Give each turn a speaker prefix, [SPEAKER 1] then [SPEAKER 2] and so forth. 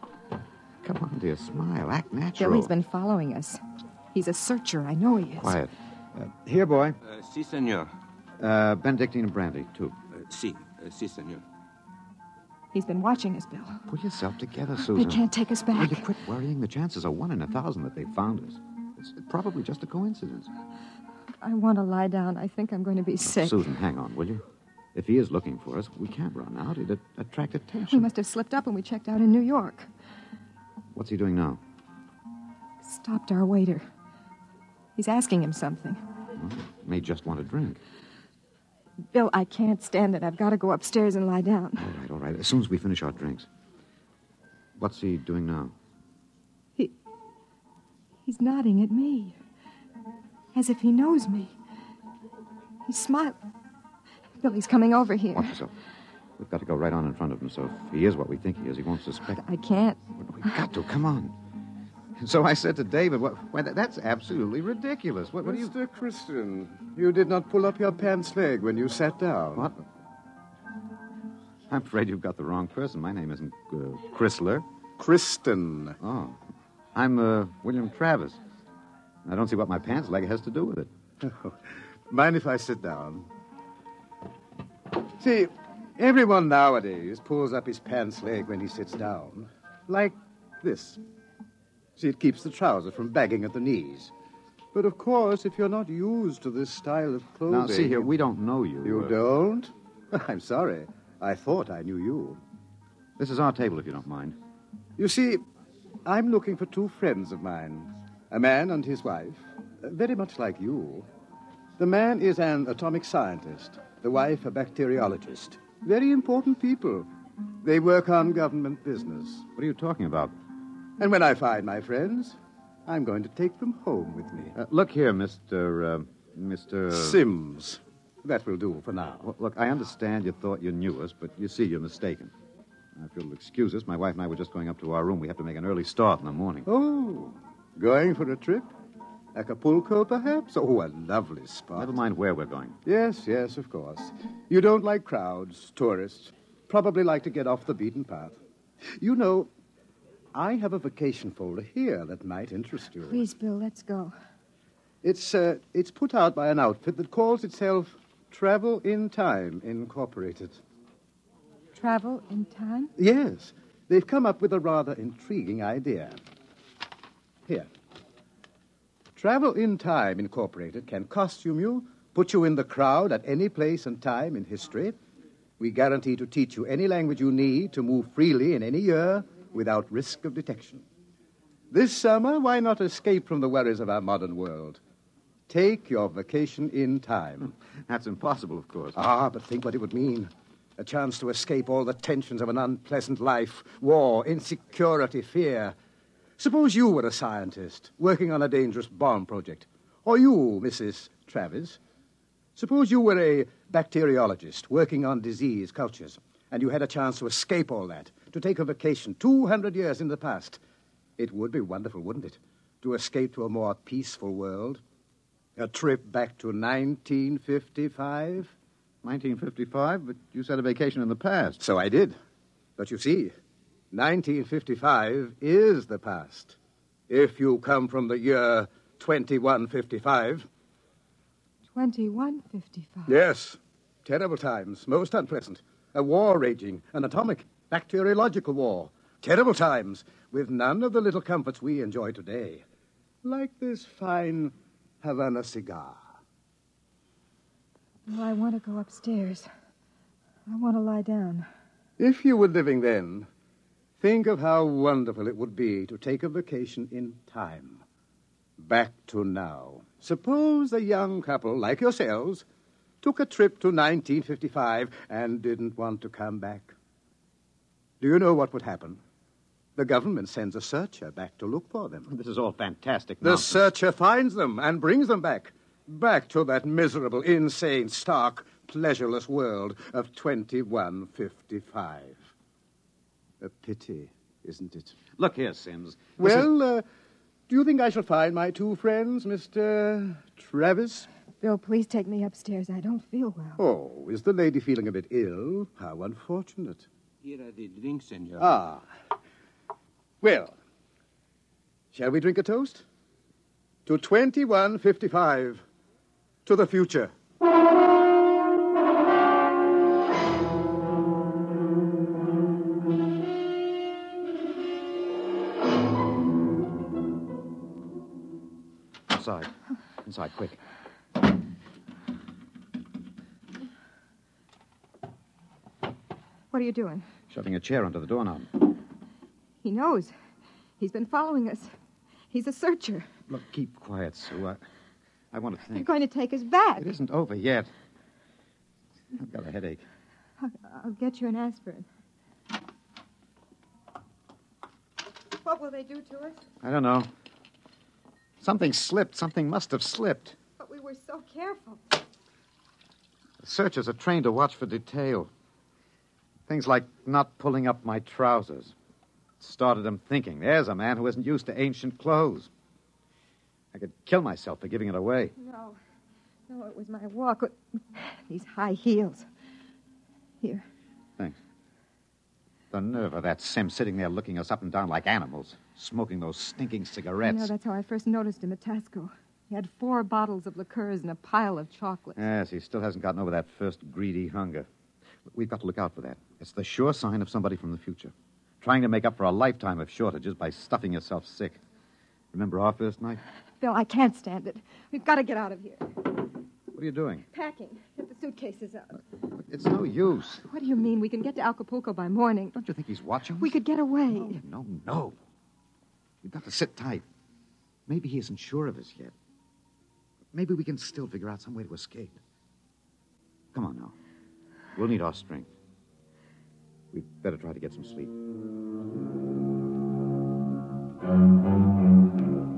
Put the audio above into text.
[SPEAKER 1] Come on, dear. Smile. Act natural.
[SPEAKER 2] Bill, he's been following us. He's a searcher. I know he is.
[SPEAKER 1] Quiet. Uh, here, boy.
[SPEAKER 3] Uh, si, senor.
[SPEAKER 1] Uh, Benedictine and brandy, too.
[SPEAKER 3] Uh, si, uh, si, senor.
[SPEAKER 2] He's been watching us, Bill.
[SPEAKER 1] Pull yourself together,
[SPEAKER 2] They
[SPEAKER 1] Susan.
[SPEAKER 2] can't take us
[SPEAKER 1] Will
[SPEAKER 2] back.
[SPEAKER 1] you quit worrying? The chances are one in a thousand that they found us. It's probably just a coincidence.
[SPEAKER 2] I want to lie down. I think I'm going to be sick.
[SPEAKER 1] Susan, hang on, will you? If he is looking for us, we can't run out. It'd a- attract
[SPEAKER 2] We
[SPEAKER 1] attention.
[SPEAKER 2] must have slipped up when we checked out in New York.
[SPEAKER 1] What's he doing now?
[SPEAKER 2] Stopped our waiter. He's asking him something.
[SPEAKER 1] May just want a drink.
[SPEAKER 2] Bill, I can't stand it. I've got to go upstairs and lie down.
[SPEAKER 1] All right, all right. As soon as we finish our drinks. What's he doing now?
[SPEAKER 2] He. He's nodding at me. As if he knows me. He's smiling. Bill, he's coming over here.
[SPEAKER 1] Watch yourself. We've got to go right on in front of him, so if he is what we think he is, he won't suspect.
[SPEAKER 2] I can't.
[SPEAKER 1] We've got to. Come on. So I said to David, "Why, why, that- that's absolutely ridiculous. What, what do you...
[SPEAKER 4] Mr. Christian, you did not pull up your pants leg when you sat down.
[SPEAKER 1] What? I'm afraid you've got the wrong person. My name isn't uh, Chrysler.
[SPEAKER 4] Kristen.
[SPEAKER 1] Oh, I'm uh, William Travis. I don't see what my pants leg has to do with it.
[SPEAKER 4] Mind if I sit down? See, Everyone nowadays pulls up his pants leg when he sits down, like this. See, it keeps the trouser from bagging at the knees. But of course, if you're not used to this style of clothing.
[SPEAKER 1] Now, see here, we don't know you.
[SPEAKER 4] You
[SPEAKER 1] Uh,
[SPEAKER 4] don't? I'm sorry. I thought I knew you.
[SPEAKER 1] This is our table, if you don't mind.
[SPEAKER 4] You see, I'm looking for two friends of mine a man and his wife, uh, very much like you. The man is an atomic scientist, the wife, a bacteriologist. Very important people. They work on government business.
[SPEAKER 1] What are you talking about?
[SPEAKER 4] And when I find my friends, I'm going to take them home with me.
[SPEAKER 1] Uh, look here, Mr. Uh, Mr.
[SPEAKER 4] Sims. That will do for now.
[SPEAKER 1] Well, look, I understand you thought you knew us, but you see, you're mistaken. Now, If you'll excuse us, my wife and I were just going up to our room. We have to make an early start in the morning.
[SPEAKER 4] Oh, going for a trip? Acapulco, perhaps? Oh, a lovely spot.
[SPEAKER 1] Never mind where we're going.
[SPEAKER 4] Yes, yes, of course. You don't like crowds, tourists. Probably like to get off the beaten path. You know, I have a vacation folder here that might interest you.
[SPEAKER 2] Please, Bill, let's go.
[SPEAKER 4] It's, uh, it's put out by an outfit that calls itself Travel in Time Incorporated.
[SPEAKER 2] Travel in time?
[SPEAKER 4] Yes, they've come up with a rather intriguing idea. Here. Travel in Time Incorporated can costume you, put you in the crowd at any place and time in history. We guarantee to teach you any language you need to move freely in any year without risk of detection. This summer, why not escape from the worries of our modern world? Take your vacation in time.
[SPEAKER 1] That's impossible, of course.
[SPEAKER 4] Ah, but think what it would mean. A chance to escape all the tensions of an unpleasant life war, insecurity, fear. Suppose you were a scientist working on a dangerous bomb project, or you, Mrs. Travis. Suppose you were a bacteriologist working on disease cultures, and you had a chance to escape all that, to take a vacation 200 years in the past. It would be wonderful, wouldn't it? To escape to a more peaceful world. A trip back to 1955.
[SPEAKER 1] 1955, but you said a vacation in the past.
[SPEAKER 4] So I did. But you see, 1955 is the past. If you come from the year 2155.
[SPEAKER 2] 2155.
[SPEAKER 4] Yes, terrible times, most unpleasant. A war raging, an atomic, bacteriological war. Terrible times, with none of the little comforts we enjoy today. Like this fine Havana cigar.
[SPEAKER 2] Well, I want to go upstairs. I want to lie down.
[SPEAKER 4] If you were living then, think of how wonderful it would be to take a vacation in time. Back to now. Suppose a young couple like yourselves took a trip to 1955 and didn't want to come back. Do you know what would happen? The government sends a searcher back to look for them.
[SPEAKER 1] This is all fantastic.
[SPEAKER 4] The
[SPEAKER 1] nonsense.
[SPEAKER 4] searcher finds them and brings them back. Back to that miserable, insane, stark, pleasureless world of 2155. A pity, isn't it?
[SPEAKER 1] Look here, Sims. This is-
[SPEAKER 4] Well, uh, do you think I shall find my two friends, Mr. Travis?
[SPEAKER 2] Bill, please take me upstairs. I don't feel well.
[SPEAKER 4] Oh, is the lady feeling a bit ill? How unfortunate.
[SPEAKER 3] Here are the drinks, senor.
[SPEAKER 5] Oh,
[SPEAKER 4] Ah. Well, shall we drink a toast? To 2155. To the future.
[SPEAKER 1] inside. Inside, quick.
[SPEAKER 2] What are you doing?
[SPEAKER 1] Shoving a chair under the doorknob.
[SPEAKER 2] He knows. He's been following us. He's a searcher.
[SPEAKER 1] Look, keep quiet, Sue. I, I want to
[SPEAKER 2] They're
[SPEAKER 1] think.
[SPEAKER 2] going to take us back.
[SPEAKER 1] It isn't over yet. I've got a headache.
[SPEAKER 2] I'll, I'll get you an aspirin. What will they do to us?
[SPEAKER 1] I don't know. Something slipped. Something must have slipped.
[SPEAKER 2] But we were so careful.
[SPEAKER 1] The searchers are trained to watch for detail. Things like not pulling up my trousers. Started him thinking, there's a man who isn't used to ancient clothes. I could kill myself for giving it away.
[SPEAKER 2] No, no, it was my walk. with These high heels. Here,
[SPEAKER 1] Thanks. The nerve of that Sim sitting there looking us up and down like animals, smoking those stinking
[SPEAKER 2] I know
[SPEAKER 1] cigarettes.
[SPEAKER 2] that's how I first noticed him at Tasco. He had four bottles of liqueurs and a pile of chocolate.
[SPEAKER 1] Yes, he still hasn't gotten over that first greedy hunger. We've got to look out for that. It's the sure sign of somebody from the future. Trying to make up for a lifetime of shortages by stuffing yourself sick. Remember our first night?
[SPEAKER 2] Bill, I can't stand it. We've got to get out of here.
[SPEAKER 1] What are you doing?
[SPEAKER 2] Packing. Get the suitcases up.
[SPEAKER 1] It's no use.
[SPEAKER 2] What do you mean? We can get to Acapulco by morning.
[SPEAKER 1] Don't you think he's watching?
[SPEAKER 2] We could get away.
[SPEAKER 1] No, no. You've got to sit tight. Maybe he isn't sure of us yet. Maybe we can still figure out some way to escape. Come on now. We'll need our strength. We'd better try to get some sleep.